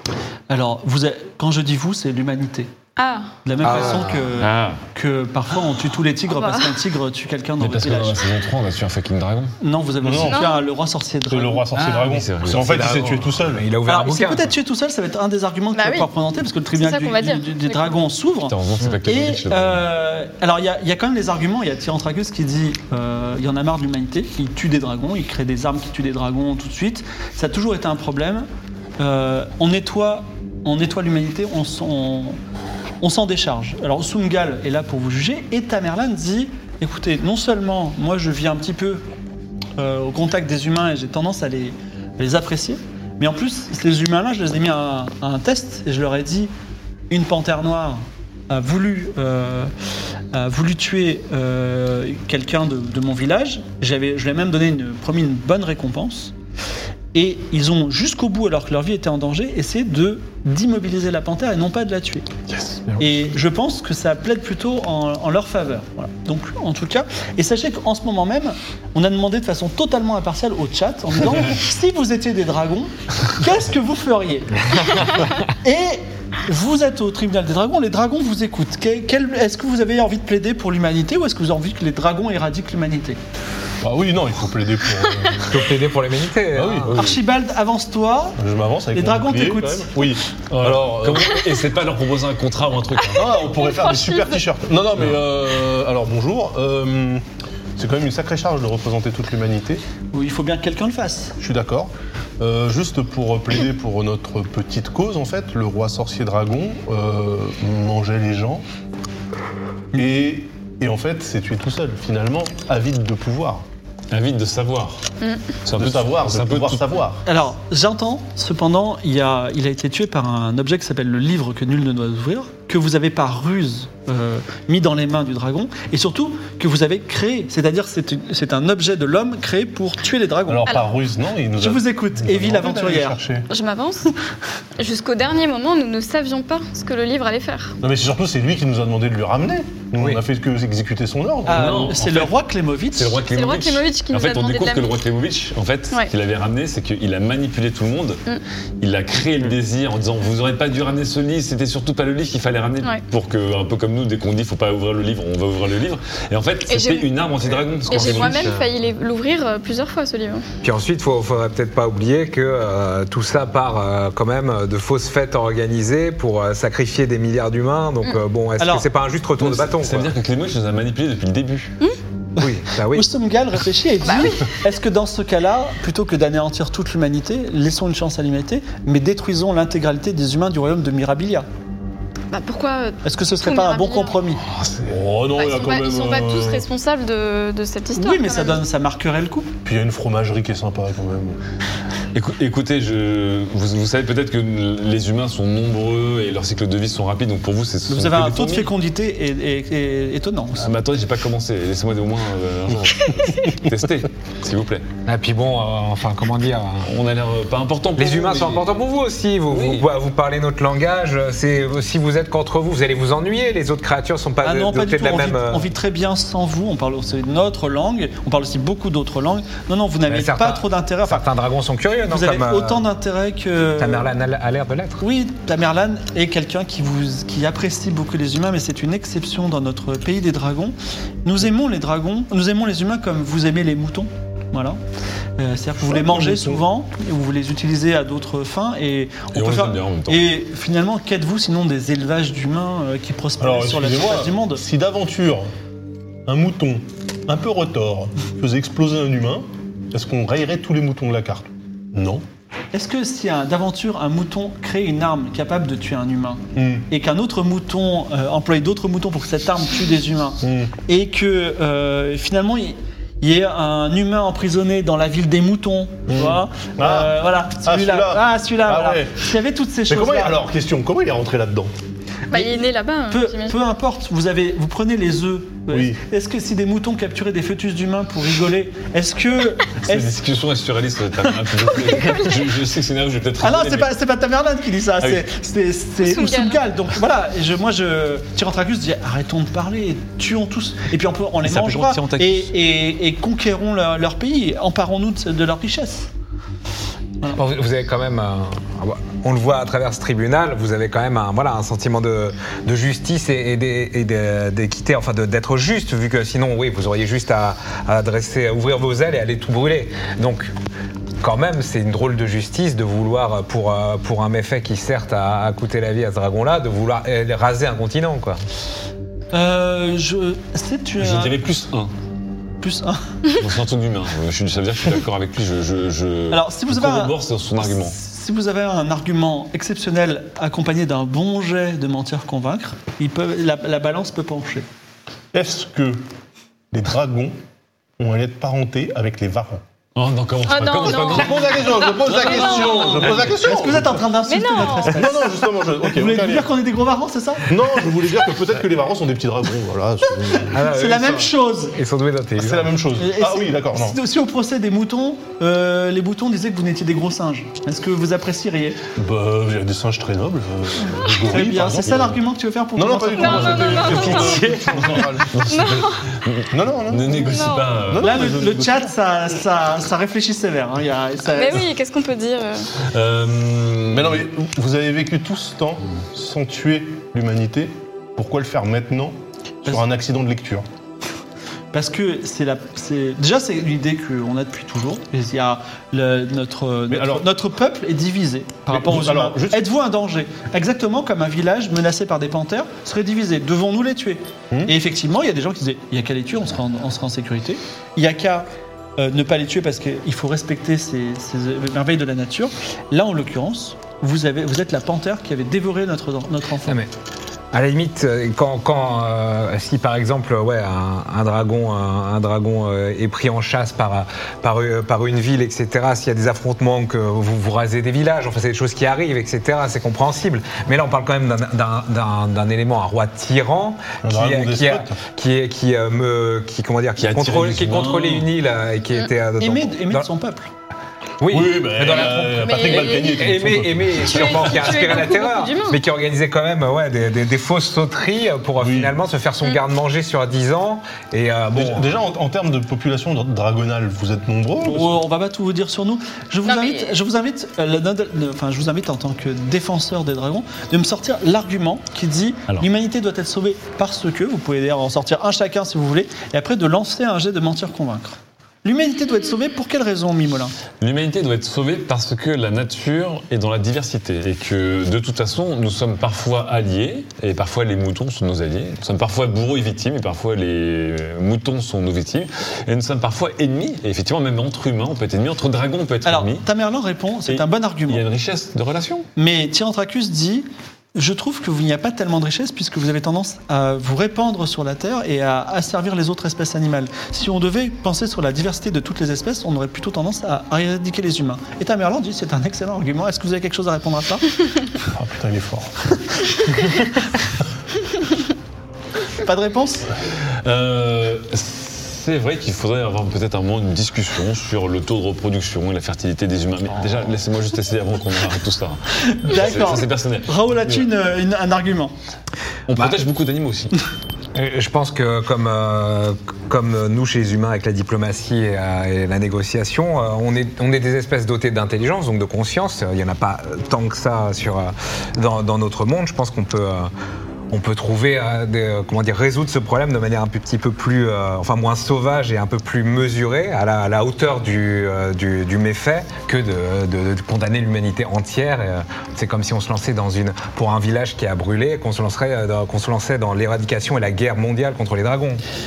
Alors, vous avez- quand je dis vous, c'est l'humanité. Ah, De la même Ah. façon que, Ah, que parfois on tue tous les tigres Ah bah. parce qu'un tigre tue quelqu'un dans mais votre parce que dans village. la saison 3, on a tué un fucking dragon. Non, vous avez aussi Non. tué un- le roi sorcier C'est dragon. le roi sorcier Ah, dragon. oui, c'est vrai. Parce qu'en fait, il s'est Dragon. tué tout seul. Il a ouvert Alors, un il s'est bouquin. peut-être tué tout seul, ça va être un des arguments que Bah tu vas oui. pouvoir présenter, parce que le ça tribunal qu'on va du- dire. du- des D'accord. dragons s'ouvre. Putain, heureusement que c'est pas que le Et Lich, le dragon. euh, alors il y, a- il y a quand même les arguments, il y a Tyrantragus qui dit euh, il y en a marre de l'humanité, il tue des dragons, il crée des armes qui tuent des dragons tout de suite, ça a toujours été un problème, Euh, on nettoie on nettoie l'humanité, on s'en on s'en décharge. Alors Sungal est là pour vous juger et Tamerlan dit écoutez, non seulement moi je vis un petit peu euh, au contact des humains et j'ai tendance à les, à les apprécier. Mais en plus, ces humains-là, je les ai mis à un, à un test et je leur ai dit une panthère noire a voulu, euh, a voulu tuer euh, quelqu'un de, de mon village. J'avais, je lui ai même donné une, promis une bonne récompense. Et ils ont jusqu'au bout, alors que leur vie était en danger, essayé de d'immobiliser la panthère et non pas de la tuer. Et je pense que ça plaide plutôt en, en leur faveur. Voilà. Donc, en tout cas, et sachez qu'en ce moment même, on a demandé de façon totalement impartiale au chat en disant si vous étiez des dragons, qu'est-ce que vous feriez Et vous êtes au tribunal des dragons, les dragons vous écoutent. Que- quel- Est-ce que vous avez envie de plaider pour l'humanité ou est-ce que vous avez envie que les dragons éradiquent l'humanité Ah oui, non, il faut plaider pour. euh, Plutôt plaider pour l'humanité. hein. Ah oui, oui. Archibald, avance-toi. Je m'avance avec Les mon dragons bouclier, t'écoutent. quand même. Oui. Alors, Alors, euh, et c'est pas leur proposer un contrat ou un truc. hein. ah, on pourrait faire des super t-shirts. Non, non, mais euh, alors bonjour. Euh, c'est quand même une sacrée charge de représenter toute l'humanité. Ou il faut bien que quelqu'un le fasse. Je suis d'accord. Euh, juste pour plaider pour notre petite cause, en fait, le roi sorcier dragon euh, mangeait les gens et, et en fait s'est tué tout seul, finalement, avide de pouvoir. Invite de savoir. Mm. C'est un De peu savoir, c'est de un peu pouvoir tout- savoir. Alors, j'entends, cependant, il, y a, il a été tué par un objet qui s'appelle le livre que nul ne doit ouvrir, que vous avez par ruse euh, mis dans les mains du dragon, et surtout que vous avez créé, c'est-à-dire c'est une- c'est un objet de l'homme créé pour tuer les dragons. Alors, par ruse, non, il nous Je a- vous écoute, il nous a Evie demandé d'aller l'aventurière. chercher. je m'avance. Jusqu'au dernier moment, nous ne savions pas ce que le livre allait faire. Non, mais c'est surtout, c'est lui qui nous a demandé de lui ramener. Nous, Oui. on a fait que exécuter son ordre. Ah, non, c'est en le fait, roi Klemovitch. C'est le roi C'est le roi Klemovic. Klimovic qui En nous a fait, on demandé de découvre que le l'amener. roi Klemovic, en fait, Ouais. ce qu'il avait ramené, c'est qu'il a manipulé tout le monde. Mm. Il a créé le désir en disant Vous aurez pas dû ramener ce livre, c'était surtout pas le livre qu'il fallait ramener. Ouais. Pour que, un peu comme nous, dès qu'on dit Faut pas ouvrir le livre, on va ouvrir le livre. Et en fait, Et c'était j'ai- une arme anti-dragon. parce Et qu'en j'ai fait, moi-même euh, failli les- l'ouvrir euh, plusieurs fois ce livre. Puis ensuite, il faudrait peut-être pas oublier que euh, tout ça part euh, quand même de fausses fêtes organisées pour euh, sacrifier des milliards d'humains. Donc Mm. euh, bon, est-ce Alors- que c'est pas un juste retour de ça- bâton Ça veut quoi dire que Klemovic nous a manipulé depuis le début. Oui, bah oui. Ousumgal réfléchit et dit est-ce que dans ce cas-là, plutôt que d'anéantir toute l'humanité, laissons une chance à l'humanité, mais détruisons l'intégralité des humains du royaume de Mirabilia Bah pourquoi euh, Est-ce que ce serait Tout pas un bon Mirabilia. compromis Oh non, bah, il Ils y a sont quand pas- même. ils sont pas euh, tous responsables de, de cette histoire. Oui, mais quand ça, même. donne, ça marquerait le coup. Puis il y a une fromagerie qui est sympa quand même. Écou- Écoutez, je, vous, vous savez peut-être que les humains sont nombreux et leurs cycles de vie sont rapides, donc pour vous, c'est ce Vous sont avez que un des taux de fourmis. fécondité é- é- é- étonnant. Ah, mais attendez, j'ai pas commencé. Laissez-moi au moins euh, un jour. tester, s'il vous plaît. Et puis bon, euh, enfin, comment dire euh, On a l'air euh, pas important. pour Les vous, humains mais- sont importants pour vous aussi. Vous, Oui. vous, vous parlez notre langage. euh, C'est si vous êtes contre vous, vous allez vous ennuyer. Les autres créatures sont pas Ah non, pas dotées du de tout. la On vit, même. euh, on vit très bien sans vous. On parle aussi notre langue. On parle aussi beaucoup d'autres langues. Non, non, vous n'avez mais pas trop d'intérêt. Enfin, certains dragons sont curieux. non, vous avez comme, euh, autant d'intérêt que. Tamerlan a a l'air de l'être. Oui, Tamerlan est quelqu'un qui, vous, qui apprécie beaucoup les humains, mais c'est une exception dans notre pays des dragons. Nous aimons les dragons, nous aimons les humains comme vous aimez les moutons. Voilà. Euh, C'est-à-dire que vous les mangez souvent, et vous les utilisez à d'autres fins, et Et on les aime bien en même temps. Et finalement, qu'êtes-vous sinon des élevages d'humains euh, qui prospèrent Alors, sur la excusez-moi, surface du monde si d'aventure, un mouton un peu retors faisait exploser un humain, est-ce qu'on rayerait tous les moutons de la carte Non. Est-ce que si un- d'aventure un mouton crée une arme capable de tuer un humain Hmm. et qu'un autre mouton euh, emploie d'autres moutons pour que cette arme tue des humains Hmm. Hmm. et que euh, finalement il il y ait un humain emprisonné dans la ville des moutons, tu vois Euh, voilà, celui-là, Mmh. Ah. celui-là. ah celui-là, Ah voilà. ouais. S'il y avait toutes ces Mais choses comment il- là. alors, question, comment il est rentré là-dedans Bah, il est né là-bas. Peu, j'imagine. peu importe, vous, avez, vous prenez les œufs. Oui. Est-ce que si des moutons capturaient des fœtus d'humains pour rigoler, est-ce que. Cette est-ce- discussion est surréaliste, ça termine un peu de- je, je sais que c'est nerveux, je vais peut-être. Ah non, rigoler, c'est mais- pas, c'est pas Tamerlan qui dit ça, Ah c'est- oui. c'est c'est Oussoumgal. Oussoumgal. Donc voilà, je, moi je. Tyrantracus dit arrêtons de parler, tuons tous. Et puis on, peut, on les Il s'appelle mangera Tyrantracus. et, et, et conquérons leur, leur pays, emparons-nous de, de leur richesse. Bon, vous- vous avez quand même, un- on le voit à travers ce tribunal, vous avez quand même un, voilà, un sentiment de, de justice et, et d'é- et d'é- d'équité, enfin de- d'être juste, vu que sinon, oui, vous auriez juste à, à adresser, à ouvrir vos ailes et aller tout brûler. Donc, quand même, c'est une drôle de justice de vouloir, pour, euh, pour un méfait qui certes a, a coûté la vie à ce dragon-là, de vouloir euh, raser un continent, quoi. Euh, je. C'est Je un. dirais plus un. Plus un. On se sent d'humain. Je suis, ça veut dire que je suis d'accord avec lui. Je, je, je, Alors, si vous je avez un- corrobore son- son argument. Si vous avez un argument exceptionnel accompagné d'un bon jet de mentir-convaincre, il peut- la, la balance peut pencher. Est-ce que les dragons ont un lien de parenté avec les varans Oh non, commence Ah pas, non, commence non. pas, Je pose la question, je pose la question, je pose la question. Est-ce que vous êtes en train d'insulter Mais non. notre espèce Non, non, justement, je. ok, Vous voulez aucun nous lien. dire qu'on est des gros marrons, c'est ça Non, je voulais dire que peut-être que les varans sont des petits dragons, voilà. c'est- C'est la même chose. Ils sont doués d'intelligence. C'est la même chose. Et- et Ah si- oui, d'accord, non. Si, si au procès des moutons, euh, les moutons disaient que vous n'étiez des gros singes. Est-ce que vous apprécieriez Bah, il y a des singes très nobles. euh, des Très gorilles, bien, par c'est exemple. ça l'argument que tu veux faire pour Non, non, pas convaincre- du tout. Non, moi, non, non, c'était non, question générale. Non, non, Ne non. négocie Non. pas. euh, Non, non, Là, mais le, je- le chat, ça, ça, ça réfléchit sévère. hein. Il y a- ça- Mais oui, qu'est-ce qu'on peut dire euh euh, Mais non, mais vous avez vécu tout ce temps sans tuer l'humanité. Pourquoi le faire maintenant sur un accident de lecture Parce que c'est la, c'est déjà c'est l'idée qu'on a depuis toujours. Il y a le- notre notre, alors- notre peuple est divisé par Mais rapport vous- aux humains. alors, juste- Êtes-vous un danger Exactement comme un village menacé par des panthères serait divisé. Devons-nous les tuer Hmm. Et effectivement, il y a des gens qui disaient il y a qu'à les tuer, on sera en, on sera en sécurité. Il y a qu'à euh, ne pas les tuer parce qu'il faut respecter ces, ces merveilles de la nature. Là, en l'occurrence, vous avez vous êtes la panthère qui avait dévoré notre notre enfant. Ah, Non, Ah, mais à la limite, euh, quand, quand, euh, si par exemple, ouais, un, un dragon, un, un dragon euh, est pris en chasse par euh, par, euh, par une ville, etc. S'il y a des affrontements, que vous vous rasez des villages, enfin c'est des choses qui arrivent, etc. C'est compréhensible. Mais là, on parle quand même d'un- d'un- d'un d'un élément, un roi tyran Un qui, dragon euh, qui, despote. euh, qui, est- qui, euh, me, qui comment dire, qui, Qui a contrôle, tiré qui les contrôlait humains. une île euh, et qui était euh, dans- Aimer, aimer dans- de son peuple. oui, Oui, mais mais dans la trompe. euh, Mais- Patrick Balkany était Aimé, aimé, sûrement, qui a tuer inspiré la beaucoup, terreur, beaucoup d'humains. mais qui organisait quand même euh, ouais, des, des- des fausses sauteries euh, pour euh, Oui. finalement se faire son garde-manger sur 10 ans. Et euh, bon, Déjà, déjà, en, en termes de population dra- dragonale, vous êtes nombreux parce que- Oh, on va pas tout vous dire sur nous. Je vous Non, mais- invite, je vous invite, euh, le- le- enfin, je vous invite en tant que défenseur des dragons de me sortir l'argument qui dit Alors. l'humanité doit être sauvée parce que vous pouvez d'ailleurs en sortir un chacun si vous voulez, et après de lancer un jet de mentir convaincre. L'humanité doit être sauvée pour quelle raison, Mimolin L'humanité doit être sauvée parce que la nature est dans la diversité et que de toute façon nous sommes parfois alliés et parfois les moutons sont nos alliés. Nous sommes parfois bourreaux et victimes et parfois les moutons sont nos victimes et nous sommes parfois ennemis. Et effectivement même entre humains on peut être ennemi, entre dragons on peut être Alors, ennemi. Tamerlan répond, c'est Et un bon Il y argument. a une richesse de relations. Mais Tyrantracus dit Je trouve que vous n'y a pas tellement de richesse puisque vous avez tendance à vous répandre sur la Terre et à asservir les autres espèces animales. Si on devait penser sur la diversité de toutes les espèces, on aurait plutôt tendance à éradiquer les humains. Et Tamerlan dit C'est un excellent argument. Est-ce que vous avez quelque chose à répondre à ça Ah putain, il est fort. Pas de réponse Euh, c'est vrai qu'il faudrait avoir peut-être un moment une discussion sur le taux de reproduction et la fertilité des humains. Mais déjà laissez-moi juste essayer avant qu'on arrête tout ça. D'accord. Ça, c'est personnel. Euh, Raoul, as-tu une- une- un argument On protège beaucoup d'animaux aussi. euh, je pense que comme, euh, comme nous, chez les humains, avec la diplomatie et, euh, et la négociation, euh, on, est, on est des espèces dotées d'intelligence, donc de conscience. Euh, Il n'y en a pas tant que ça sur, euh, dans, dans notre monde. Je pense qu'on peut... euh, on peut trouver, euh, des- euh, comment dire, résoudre ce problème de manière un peu- petit peu plus, euh, enfin moins sauvage et un peu plus mesurée, à la, à la hauteur du, euh, du, du méfait, que de, de- de condamner l'humanité entière. Et, euh, C'est comme si on se lançait dans une, pour un village qui a brûlé, qu'on se, lancerait, euh, dans- qu'on se lançait dans l'éradication et la guerre mondiale contre les dragons.